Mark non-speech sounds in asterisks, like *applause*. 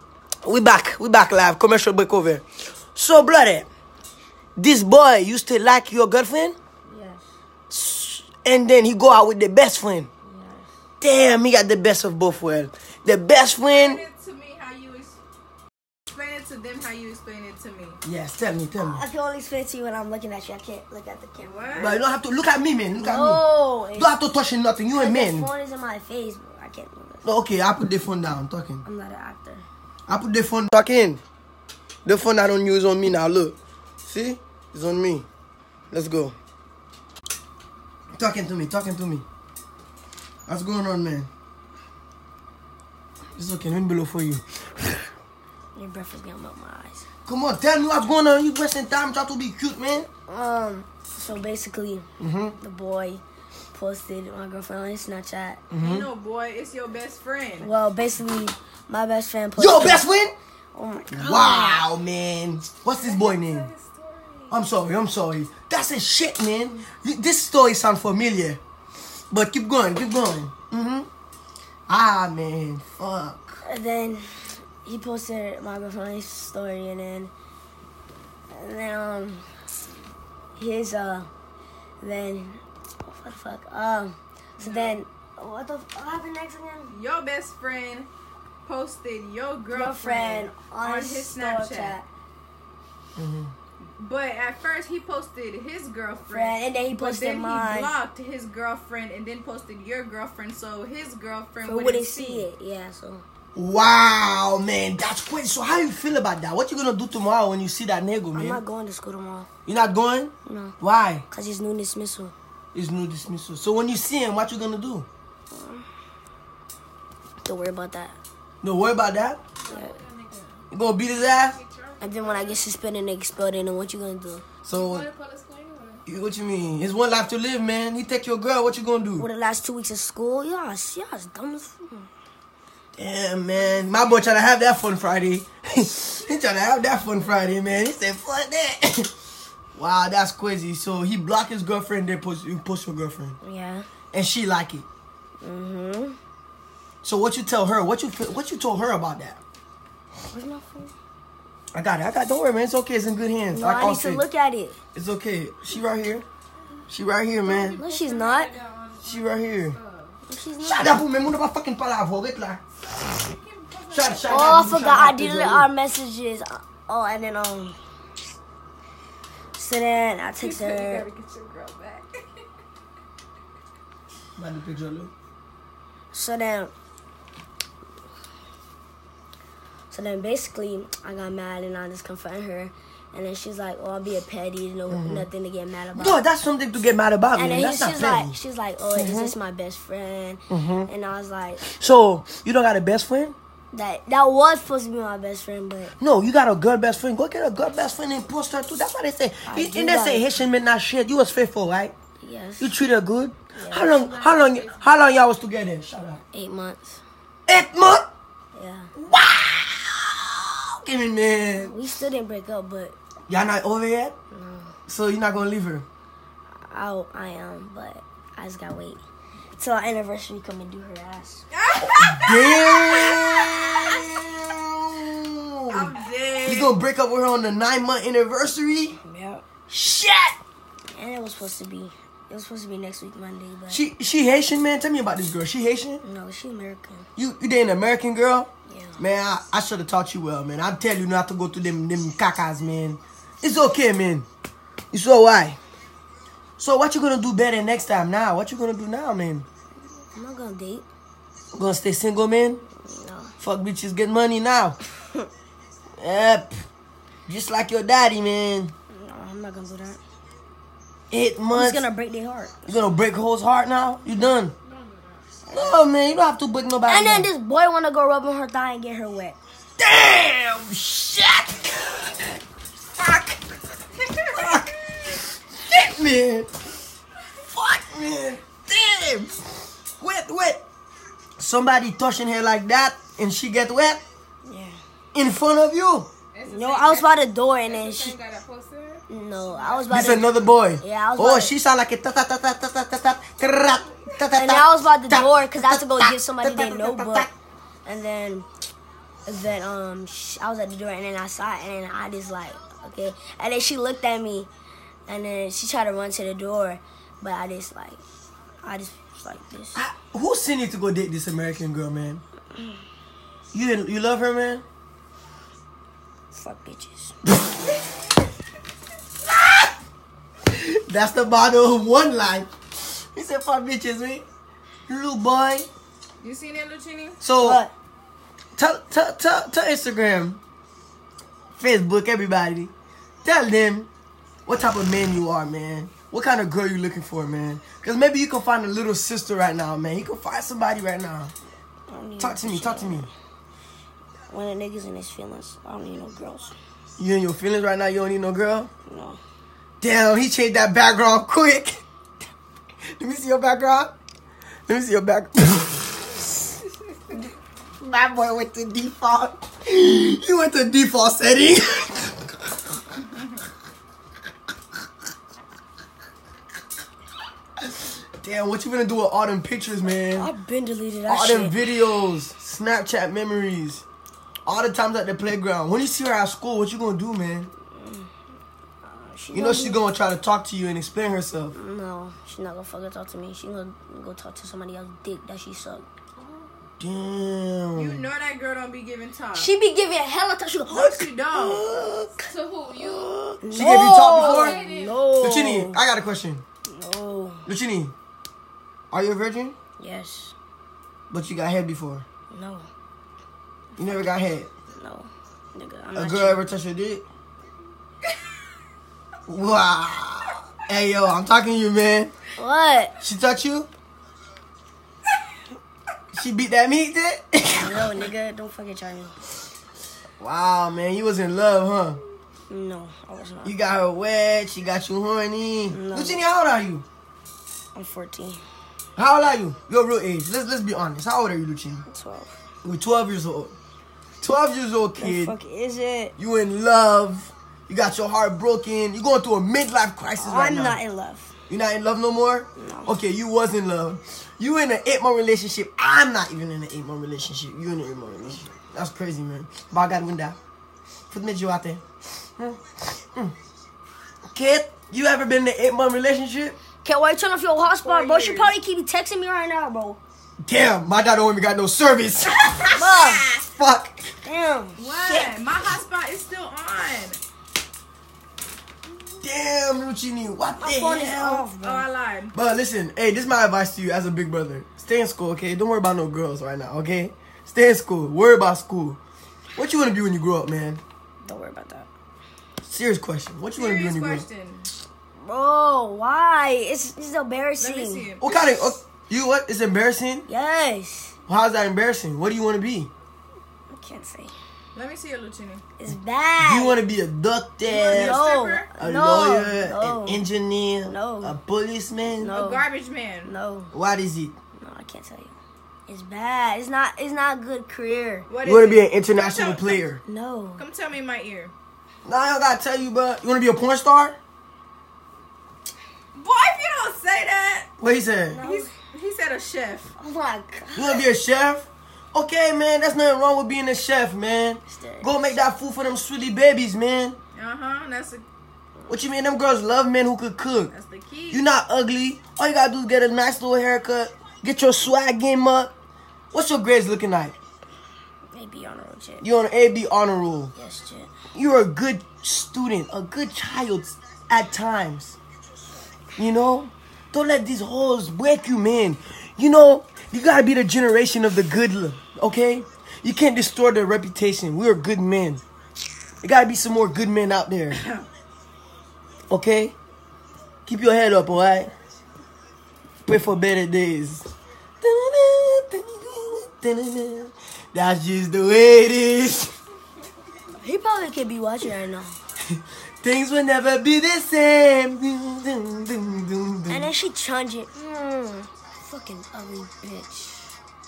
We back. We back live. Commercial break over. So, brother, this boy used to like your girlfriend, Yes. and then he go out with the best friend. Yes. Damn, he got the best of both worlds. The best friend. Explain it to me how you explain it to them how you explain it to me. Yes, tell me, tell me. I can only explain it to you when I'm looking at you. I can't look at the camera. But you don't have to look at me, man. Look at me. Oh, You don't have to touch nothing. You a the man. phone is in my face, bro. I can't do this. Oh, okay, I put the phone down. I'm Talking. I'm not an actor. I put the phone back in. The phone I don't use on me now. Look, see, it's on me. Let's go. Talking to me. Talking to me. What's going on, man? It's okay. Wind below for you. *sighs* Your breath is gonna melt my eyes. Come on, tell me what's going on. You wasting time. trying to be cute, man. Um, so basically, Mm-hmm. the boy posted my girlfriend on Snapchat. Mm-hmm. You know, boy, it's your best friend. Well, basically, my best friend posted. Yo, best friend. Oh my god. Wow, man. What's this boy name? I'm sorry, I'm sorry. That's a shit, man. This story sounds familiar. But keep going, keep going. Mm-hmm. Ah, man. Fuck. And then he posted my girlfriend's story, and then and then um his uh then what the fuck um so then what the what happened next again? Your best friend posted your Girlfriend girlfriend, on, his, Snapchat. But at first he posted his girlfriend, Friend, and then he but posted then mine. he blocked his girlfriend and then posted your girlfriend, so his girlfriend So wouldn't, wouldn't see. see it, yeah. So Wow, man, that's crazy. So how you feel about that? What you gonna do tomorrow when you see that nigga, man? I'm not going to school tomorrow. You're not going? No. Why? Cause it's new dismissal. It's new dismissal. So when you see him, what you gonna do? Don't worry about that. Don't worry about that. Yeah. You gonna beat his ass? And then when I get suspended and expelled, then what you gonna do? So Go to public school anyway. you- what you mean? It's one life to live, man. He take your girl. What you gonna do? For the last two weeks of school, y'all, y'all dumb as fuck. Damn, man. My boy trying to have that fun Friday. *laughs* he trying to have that fun Friday, man. He said, fuck that. *laughs* wow, that's crazy. So he blocked his girlfriend, then post, you post your girlfriend. Yeah. And she like it. Mm-hmm. So what you tell her? What you what you told her about that? Where's my phone? I got it. I got it. Don't worry, man. It's okay. It's in good hands. No, Like I need to look at it. It's okay. She right here. She right here, man. No, she's not. She right here. No, she's not. Shut up, man. Muna ba fucking palavra. Wait la. Shut, shut Oh. I forgot I deleted our messages. Oh, and then um. So then I text You her. gotta get your girl back. By picture, look. So then. So then basically I got mad and I just confronted her, and then she's like, "Oh, I'll be a petty, no mm-hmm. nothing to get mad about." No, that's something to get mad about, and man. then That's not she's petty. like, she's like, "Oh, is this mm-hmm. my best friend?" Mm-hmm. And I was like, So you don't got a best friend? "That that was supposed to be my best friend, but No, you got a girl best friend. Go get a girl best friend and post her too. That's what they say. I And do and they say. Haitian men not shit. You was faithful, right? yes, You treat her good. How long? How long? How long y'all was together? Shut up. eight months. Eight months. Yeah, Wow. Give me man. we still didn't break up, but Y'all not over yet. No. So you're not gonna leave her. I I am, but I just gotta wait till our anniversary come and do her ass. Damn. I'm dead. You gonna break up with her on the nine month anniversary? Yeah, Shit. and it was supposed to be. It was supposed to be next week Monday, but She she Haitian man. Tell me about this girl. She Haitian. no, she American. You you dating an American girl? Yeah. Man, I, I should have taught you well, man. I tell you not to go to them them cacas, man. It's okay, man. It's all right. So what you gonna do better next time now? What you gonna do now, man? I'm not gonna date. Gonna stay single, man? No. Fuck bitches, get money now. *laughs* yep. Just like your daddy, man. No, I'm not gonna do that. Eight months. just gonna break their heart. You gonna break hoes heart now? You done? No, man. You don't have to break nobody. And then heart. this boy wanna go rub on her thigh and get her wet. Damn! Shit! Fuck! Shit, man! Fuck, man! Damn! Wet, wet! Somebody touching her like that and she get wet Yeah. in front of you. No, I was by the door and then she. She got a poster. No, I was by This the. another boy. Yeah, I was Oh, she sound like a ta ta ta ta ta ta ta ta ta ta ta And then I was by the ta- door because I had to go ta- give somebody ta- their ta- ta- ta- notebook. ta- And then, and then um, sh- I was at the door and then I saw it and then I just like, okay. And then she looked at me, and then she tried to run to the door, but I just like, I just like this. I- Who sent you to go date this American girl, man? You you love her, man? Fuck bitches. *laughs* That's the motto of one line. He said, "Fuck bitches, man." Little boy. You seen it, Lucini? So But tell, tell, tell, tell Instagram, Facebook, everybody. Tell them what type of man you are, man. What kind of girl you looking for, man? Because maybe you can find a little sister right now, man. You can find somebody right now. I don't need Talk to me, shit. talk to me. When a nigga's in his feelings, I don't need no girls. You in your feelings right now? You don't need no girl? No. Damn, he changed that background quick. *laughs* Let me see your background. Let me see your back. *laughs* My boy went to default. You went to default setting. *laughs* Damn, what you gonna do with all them pictures, man? I've been deleted that All shit. them videos, Snapchat memories, all the times at the playground. When you see her at school, what you gonna do, man? Uh, she You know gonna she's gonna try to talk to you and explain herself. No, she's not gonna fucking talk to me. She gonna go talk to somebody else dick that she sucked. Damn. You know that girl don't be giving talk. She be giving hella talk. She go, no, she don't. To who? You? She gave you talk before? No. Lucini, I got a question. No. Lucini, are you a virgin? Yes. But you got head before. No. You never got head. No, nigga, I'm A girl ever touch your dick? wow. Hey yo, I'm talking to you, man. What? She touch you? She beat that meat, did? *laughs* No, nigga, don't fucking try me. wow, man, you was in love, huh? No, I was not. You got her wet. She got you horny. No. Lucini, how old are you? I'm 14, How old are you? Your real age. Let's let's be honest. How old are you, Lucini? 12. You're 12 years old. 12 years old kid. The fuck is it? You in love. You got your heart broken. You're going through a midlife crisis right now. I'm not in love. You're not in love no more? No. Okay, you was in love. You in an eight month relationship. I'm not even in an eight month relationship. You in an eight month relationship. That's crazy, man. But I got to win that. Put me you out there. Hmm. Kid, you ever been in an eight month relationship? Okay, why you turn off your hotspot, bro? She years. probably keep texting me right now, bro. Damn, my dad don't even got no service. Bro, *laughs* Fuck. damn. What? My hotspot is still on. Damn, Lucini, what My the phone is hell? off, Oh, bro. I lied. But listen, hey, this is my advice to you as a big brother. Stay in school, okay? Don't worry about no girls right now, okay? Stay in school. Worry about school. What you want to be when you grow up, man? Don't worry about that. Serious question. What you want to be when you grow up? question. Bro, why? It's, it's embarrassing. Let me see it. What kind of... oh, oh you what? It's embarrassing? Yes. How's that embarrassing? What do you want to be? I can't say. Let me see it, Lucini. It's bad. you want to be a doctor, no, stripper? a no, lawyer, no, an engineer, No. a policeman? No. A garbage man. no, What is it? no. I can't tell you. It's bad. It's not. It's not a good career. What You want to be an international Come tell- player. No. Come tell me in my ear. Nah, I don't gotta tell you, but you want to be a porn star? Boy, if you don't say that. What he said? He's, he said a chef. Oh my You want to be a chef? Okay, man, that's nothing wrong with being a chef, man. Go make that food for them sweetie babies, man. Uh huh. That's the What you mean? Them girls love men who could cook. that's the key. You're not ugly. All you gotta do is get a nice little haircut, get your swag game up. What's your grades looking like? Maybe on a road trip. You on AB honor roll. Yes, Jet. You're a good student, a good child at times. You know? Don't let these hoes break you, man. You know, you gotta be the generation of the good, okay? You can't destroy their reputation. We're good men. There gotta be some more good men out there. *coughs* Okay? Keep your head up, alright? Pray for better days. That's just the way it is. He probably could be watching right now. *laughs* Things will never be the same. And then she changing. Mm, fucking ugly bitch.